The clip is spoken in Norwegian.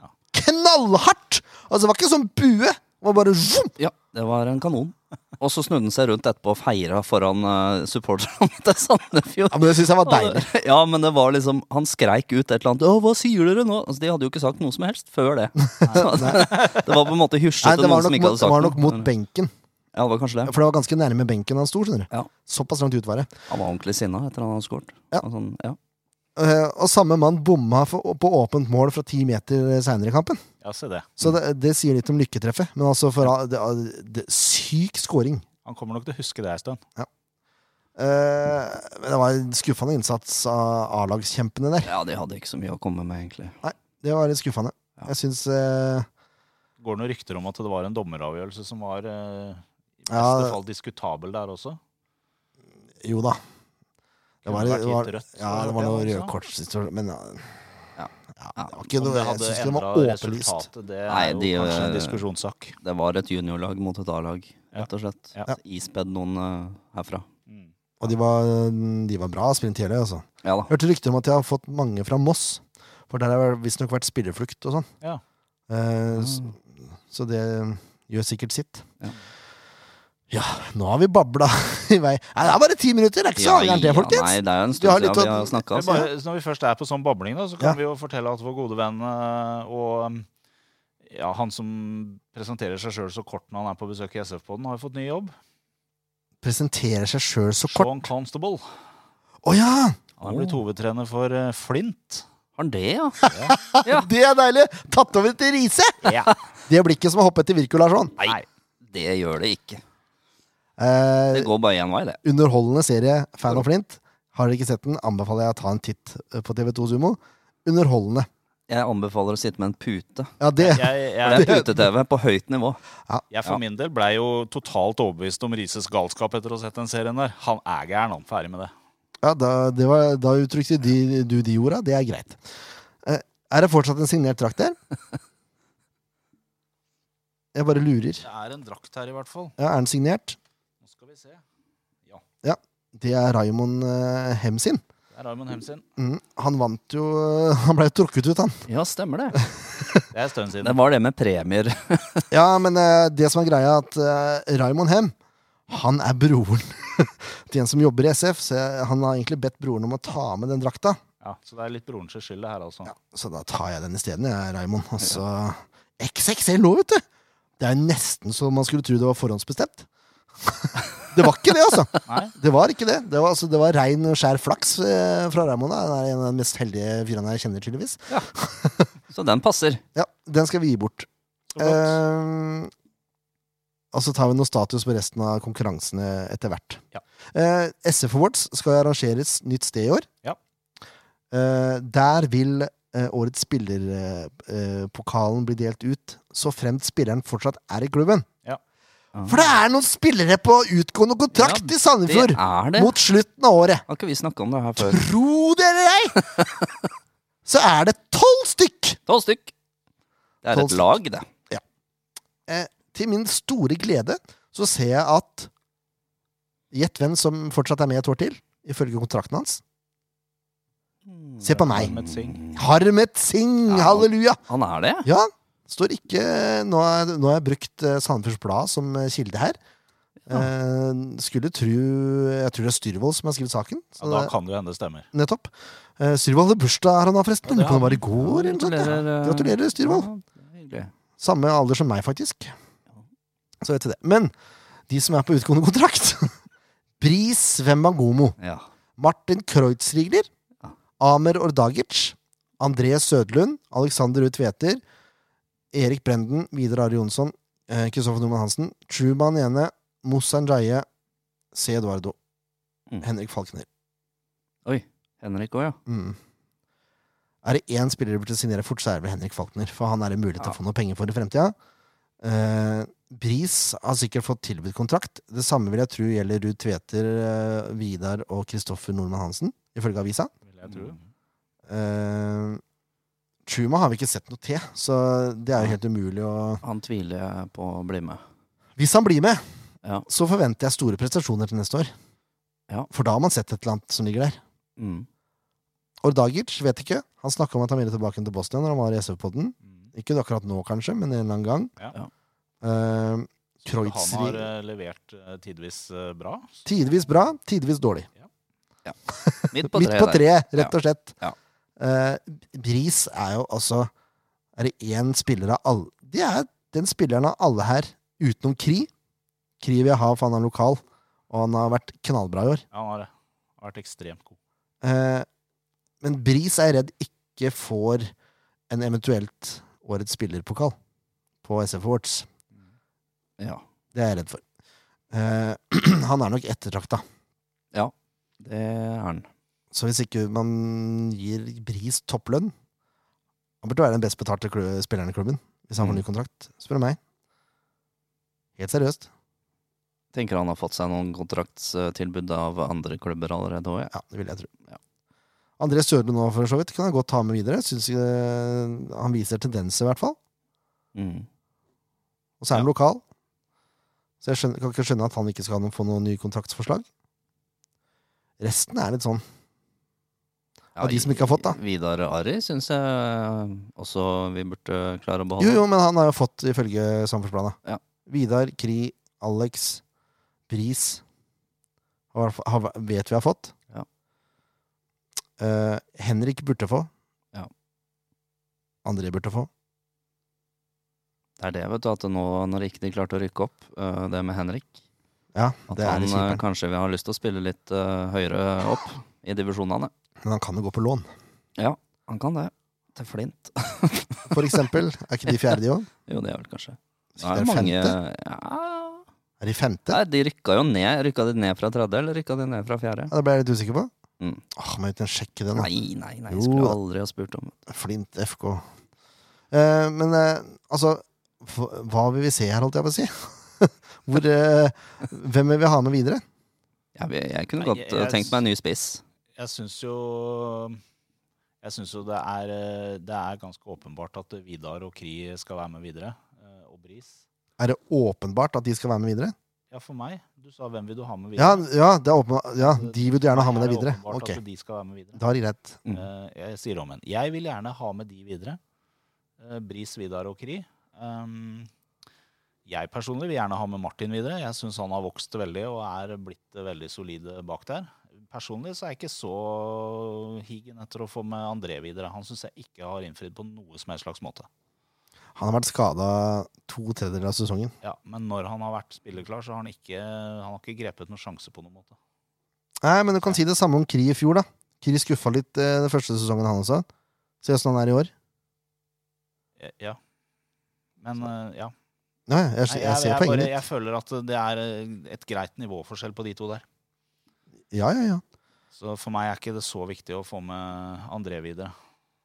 Knallhardt! Altså, det var ikke sånn bue. Det var bare zoom! ja, det var en kanon. Og så snudde han seg rundt etterpå og feira foran eh, supporterne til Sandefjord. Ja, men det syns jeg var deilig. Ja, men det var liksom Han skreik ut et eller annet 'Å, hva sier dere nå?' Altså, De hadde jo ikke sagt noe som helst før det. det var på en måte Nei, hysjete det noen var som nok ikke hadde mot, sagt var nok mot noe. benken. Ja, det var kanskje det. For det var ganske nærme benken han sto. skjønner du Ja. Såpass langt ut var det. Han var ordentlig sinna etter at han hadde skåret. Ja. Og Sånn, ja. Eh, og samme mann bomma for, på åpent mål fra ti meter seinere i kampen. Ja, se det. Så det, det sier litt om lykketreffet. Men altså, for, all- det, det, syk scoring. Han kommer nok til å huske det en stund. Eh, men det var en skuffende innsats av A-lagskjempene der. ja, de hadde ikke så mye å komme med, egentlig. Det var litt skuffende. Ja. Jeg syns eh, Går det noen rykter om at det var en dommeravgjørelse som var eh, i beste Ja, det- fall diskutabel der også? Jo da. Det var, Kunne det vært var, gitt rødt, ja, så det var noe hørte jeg også. rødkortsituasjon, men ja. Ja. Ja, Ja. det var ikke Om noe det jeg hadde synes det var endra åpenlyst. eh, resultatet, det er Nei, jo de, kanskje en øh, diskusjonssak. Det var et juniorlag mot et A-lag, Ja. rett og slett. Ja. Ispedd noen eh, herfra. Mm. Og de var, mm, de var bra sprint hele, altså. Ja da. Hørte rykter om at jeg har fått mange fra Moss. For der har det visstnok vært spillerflukt og sånn. Ja. Eh, s- Så det gjør sikkert sitt. Ja. Ja, nå har vi babla i vei. Nei, det er bare ti minutter! Det er ikke så gærent, det, folkens. Nei, det er jo en Vi har stund litt sånn- siden vi av- har snakka. Men Bare, så når vi først er på sånn babling, da, så kan Ja. vi jo fortelle at vår gode venn eh, og eh, ja, han som presenterer seg sjøl så kort når han er på besøk i SF-poden, har jo fått ny jobb. Presenterer seg sjøl så kort. Sean Constable. Å ja! Han er blitt hovedtrener for eh, Flint. altså. Har han det, ja? Ja. Det er deilig! Tatt over til Riise! Ja. Det blikket som har hoppet til Virko Larsson. Nei, det gjør det ikke. Eh, Det går bare én vei, det. underholdende serie, fan av Flint. Har dere ikke sett den, anbefaler jeg å ta en titt eh, på TV2 Sumo. Underholdende. Jeg anbefaler å sitte med en pute. Ja, det Jeg, For jeg, det er pute-TV på høyt nivå. jeg for min del blei jo totalt overbevist om Rises galskap etter å ha sett den serien der. Han er gæren, han. Ferdig med det. Ja, da, det var, da uttrykte de, du de orda. Det er greit. Eh, er det fortsatt en signert drakt der? Jeg bare lurer. Det er en drakt her, i hvert fall. Ja, er den signert? Nå skal vi se. Det er Raymond eh, Hem sin. Det er Raymond Hemsin. Mm, han vant jo eh, Han ble jo trukket ut, han. Ja, stemmer det. Det er en stund siden. Det var det med premier. Ja, men eh, det som er greia, er at eh, Raymond Hem han er broren til en som jobber i SF, så jeg, han har egentlig bedt broren om å ta med den drakta. Ja, så det er litt brorens skyld, det her, altså. Ja, så da tar jeg den isteden, jeg, Raymond. Og så XXL nå, vet du! Det er jo nesten så man skulle tro det var forhåndsbestemt. det var ikke det, altså! Nei? Det var ikke det. Det var, altså, det var rein og skjær flaks eh, fra Raymond. da. Han er en av de mest heldige fyrene jeg kjenner, tydeligvis. Så den passer. Ja, den skal vi gi bort. Så flott. Eh, og så tar vi noe status på resten av konkurransene etter hvert. Ja. Eh, SF Awards skal arrangeres nytt sted i år. Ja. Eh, der vil eh, årets spillerpokalen bli delt ut, så fremt spilleren fortsatt er i klubben. For det er noen spillere på utgående kontrakt Ja, i Sandefjord! Det er det. Mot slutten av året. Har ikke vi snakka om det her før? Tro det eller ei! så er det tolv stykk! Tolv stykk. Det er Tolv et stykk. lag, det. til min store glede så ser jeg at Gjett hvem som fortsatt er med et år til, ifølge kontrakten hans. Se på meg. Hmm. Harmet Singh. Harmet Singh! Ja. Halleluja! Han er det? Ja, står ikke Nå har nå har jeg brukt eh, Sandefjords Blad som eh, kilde her. Ja. Eh, skulle tru Jeg tror det er Styrvold som har skrevet saken. Ja, Så da det, kan det jo hende det stemmer. nettopp. Eh, Styrvold hadde bursdag her og nå, forresten. Ja, det Lurer på om det har var i går. eller noe sånt, ja. eh, Gratulerer, Styrvold. Ja, det er hyggelig. Samme alder som meg, faktisk. Så vet du det. Men de som er på utgående kontrakt Bris Wembangomo. Ja. Martin Kreutzrigler, Ja. Amer Ordagic, André Sødlund, Alexander Ruud Tveter, Erik Brenden, Vidar Ari Jonsson, eh, Kristoffer Normann Hansen, Truman Ene, Moussa Njaye, C. Eduardo, Mm. Henrik Falkner. Henrik òg, ja. Mm. Er det én spiller du burde signere fort, så er det vel Henrik Falkner, for han er det mulig til Ja. å få noe penger for i fremtida. Eh, Bris har sikkert fått tilbudt kontrakt. Det samme vil jeg tro gjelder Ruud Tveter, eh, Vidar og Kristoffer Normann Hansen, ifølge avisa. Vil jeg tro. Eh, Truma har vi ikke sett noe til, så det er jo helt umulig å Han tviler jeg på å bli med. Hvis han blir med, Ja. så forventer jeg store prestasjoner til neste år. Ja. For da har man sett et eller annet som ligger der. Mm. Ordagic vet ikke. Han snakka om at han ville tilbake til Bosnia når han var i SV-podden. Mm. Ikke akkurat nå, kanskje, men en eller annen gang. Ja. Ja. Eh, Så Han Kreutzer- har eh, levert eh, tidvis eh, bra. tidvis bra, tidvis dårlig. Midt på Midt treet på der. treet, rett og slett. Ja. Eh, Bris er jo altså Er det én spiller av alle Det er den spilleren av alle her, utenom Kri. Kri vil jeg ha, for han er lokal, og han har vært knallbra i år. Ja, han har det. Han har vært ekstremt god. Eh, men Bris er jeg redd ikke får en eventuelt årets spillerpokal på SF Awards. Ja. Det er jeg redd for. Eh, han er nok ettertrakta. Det er han. Så hvis ikke man gir Bris topplønn Han burde være den best betalte klu- spilleren i klubben hvis han får Mm. ny kontrakt, spør du meg. Helt seriøst. Tenker han har fått seg noen kontraktstilbud av andre klubber allerede òg, ja. Ja, det vil jeg tro. Ja. André Sørlund nå, for så vidt, kan jeg godt ta med videre. Synes jeg, eh, han viser tendenser, i hvert fall. Mm. Og så er han lokal. Så jeg skjønner, kan ikke skjønne at han ikke skal ha noen- få noen nye kontraktsforslag. Resten er litt sånn Av de som ikke har fått, da. Vidar Ari syns jeg eh, også vi burde Jo, klare å beholde. jo, men han har jo fått ifølge samfunnsplanen. Ja. Vidar, Kri, Alex, Bris har, har, vet vi har fått. Ja. Eh, Henrik burde få. Ja. André burde få. Det er det, vet du, at nå når ikke de klarte å rykke opp, eh, det med Henrik Ja, At det er han litt eh, kjipt. kanskje vil ha lyst til å spille litt eh, høyere opp i divisjonene. Men han kan jo gå på lån. Han kan det. Til Flint. For eksempel. Er ikke de fjerde, de òg? Jo, det er vel kanskje. Det Er er de mange femte? ja. Er de femte? Nei, de rykka jo ned. Rykka de ned fra tredje, eller rykka de ned fra fjerde? Ja, det ble jeg litt usikker på. Mm. Åh, må jeg ut og sjekke det nå. Nei, nei, nei. Jo Skulle da. aldri ha spurt om det. Flint FK. Eh, men eh, altså f- Hva vil vi se her, holdt jeg på å si? Hvor, eh, hvem vil vi ha med videre? Jeg, jeg, jeg kunne Nei, godt jeg- eh, tenkt meg en ny spiss. Jeg syns jo Jeg syns jo det er, eh, det er ganske åpenbart at Vidar og Kri skal være med videre. eh, Og Bris. Er det åpenbart at de skal være med videre? Ja, for meg. Du sa hvem vil du ha med Ja, videre? ja, det er åpen, ja de vil du gjerne ha med Det deg er videre. åpenbart altså. Ok, at de skal være med videre. Da er det greit. Mm. Eh, Jeg sier om igjen. Jeg vil gjerne ha med de videre. Eh, Bris, Vidar og Kri. Um, jeg personlig vil gjerne ha med Martin videre. Jeg syns han har vokst veldig og er blitt eh, veldig solid eh, bak der. Personlig så er jeg ikke så higen etter å få med André videre. Han syns jeg ikke har innfridd på noe som helst slags måte. Han har vært skada to tredjedeler av sesongen. Ja, Men når han har vært spillerklar, så har han ikke, han har ikke grepet noen sjanse på noen måte. Nei, men du kan si det samme om Kri i fjor, da. Kri skuffa litt eh, den første sesongen han også. Se åssen han er i år. Eh, Ja. Men eh, ja. Ja, jeg, jeg, Nei, jeg, ser poenget bare, ditt. jeg føler at det er eh, et greit nivåforskjell på de to der. Ja, ja, ja. Så for meg er ikke det så viktig å få med André videre.